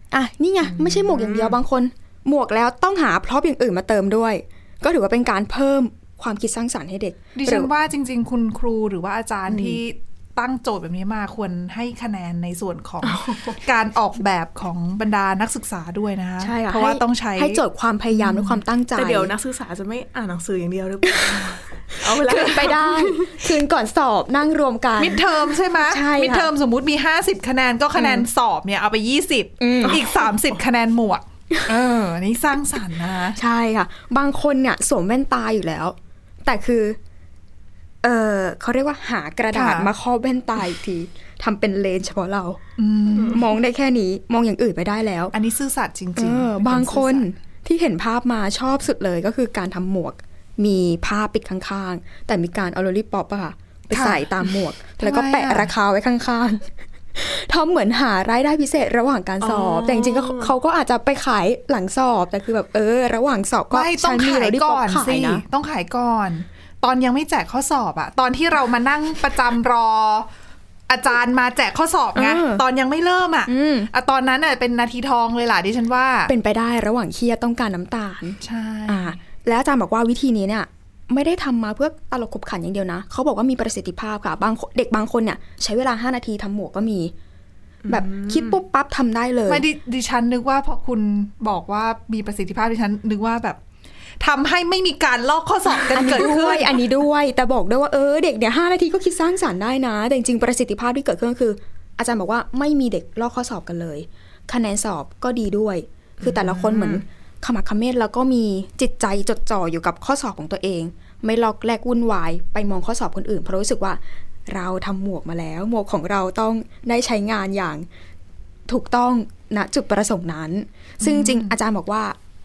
อ่ะนี่ไงไม่ใช่หมวกอย่างเดียวบางคน หมวกแล้วต้องหาพร็อพอย่างอื่นมาเติมด้วย ก็ถือว่าเป็นการเพิ่มความคิดสร้างสรรค์ให้เด็ก ดิ หรื ฉั อ นว่าจริง ๆ คุณครูหรือว่าอาจารย์ที่ตั้งโจทย์แบบนี้มาควรให้คะแนนในส่วนของการออกแบบของบรรดานักศึกษาด้วยนะคะ ใช่ค่ะ เพราะว่าต้องใช้ ให้โจทย์ความพยายามและความตั้งใจ แต่เดี๋ยวนักศึกษาจะไม่อ่านหนังสืออย่างเดียวหรือเปล่า เอาเวลา คืนไปได้ คืนก่อนสอบนั่งรวมกัน มิดเทอมใช่ไหม ใช่ค่ะ มิดเทอมสมมุติมี 50 คะแนนก็คะแนนสอบเนี่ยเอาไป 20 อีก 30 คะแนนหมวก เออ นี่สร้างสรรค์นะ ใช่ค่ะ บางคนเนี่ยสวมแว่นตาอยู่แล้ว แต่คือ เออเขาเรียกว่าหากระดาษ ค่ะ มาครอบแว่นตาอีกทีทำเป็นเลนส์เฉพาะเรา อืม มองได้แค่นี้มองอย่างอื่นไม่ได้แล้ว อันนี้ซื่อสัตย์จ เอ ริง อ ๆ บางคน เป็ซื่อสัตย์ ที่เห็นภาพมาชอบสุดเลยก็คือการทำหมวก มีผ้าปิดข้างๆ แต่มีการเอาโรลลี่ป๊อปอะค่ะ ไปใส่ตามหมวก แล้วก็แปะราคาไว้ข้างๆ ทำเหมือนหารายได้พิเศษระหว่างการสอบ แต่จริงๆก็เขาก็อาจจะไปขายหลังสอบแต่คือแบบเออ ระหว่างสอบก็ ไม่ต้อง ฉั ขาย มี Lollipop ก่อน ขา สิ ยนะ ต้องขายก่อน ตอนยังไม่แจกข้อสอบอะตอนที่เรามานั่งประจำรอ อาจารย์มาแจกข้อสอบไง เออ ตอนยังไม่เริ่มอะ อืม อะตอนนั้นอะเป็นนาทีทองเลยล่ะดิฉันว่า เป็นไปได้ระหว่างเครียดต้องการน้ำตาล ใช่ อ่า แล้วอาจารย์บอกว่าวิธีนี้เนี่ยไม่ได้ทำมาเพื่อตลกขบขันอย่างเดียวนะ เขาบอกว่ามีประสิทธิภาพค่ะ บางคนเด็กบางคนเนี่ยใช้เวลา 5 นาทีทำหมวกก็มี แบบคิดปุ๊บปั๊บทำได้เลย ไม่ดิดิฉันนึกว่าพอคุณบอกว่ามีประสิทธิภาพดิฉันนึกว่าแบบทำให้ไม่มีการลอกข้อสอบกัน อันนี้ เกิด ด้ ขึ้ วย น อันนี้ด้วย แต่บอกด้วยว่าเออเด็กเนี่ยหนาทีก็คิดสร้างสรรค์ได้นะ แต่จริงๆประสิทธิภาพที่เกิดขึ้นก็คือ อาจารย์บอกว่าไม่มีเด็กลอกข้อสอบกันเลย คะแนนสอบก็ดีด้วย คือแต่ละคนเหมือนขมักเขม้นแล้วก็มีจิตใจจดจ่ออยู่กับข้อสอบของตัวเอง ไม่ลอกแลกวุ่นวายไปมองข้อสอบคนอื่น เพราะรู้สึกว่าเราทำหมวกมาแล้ว หมวกของเราต้องได้ใช้งานอย่างถูกต้องณจุดประสงค์นั้น ซึ่งจริงๆอาจารย์บอกว่า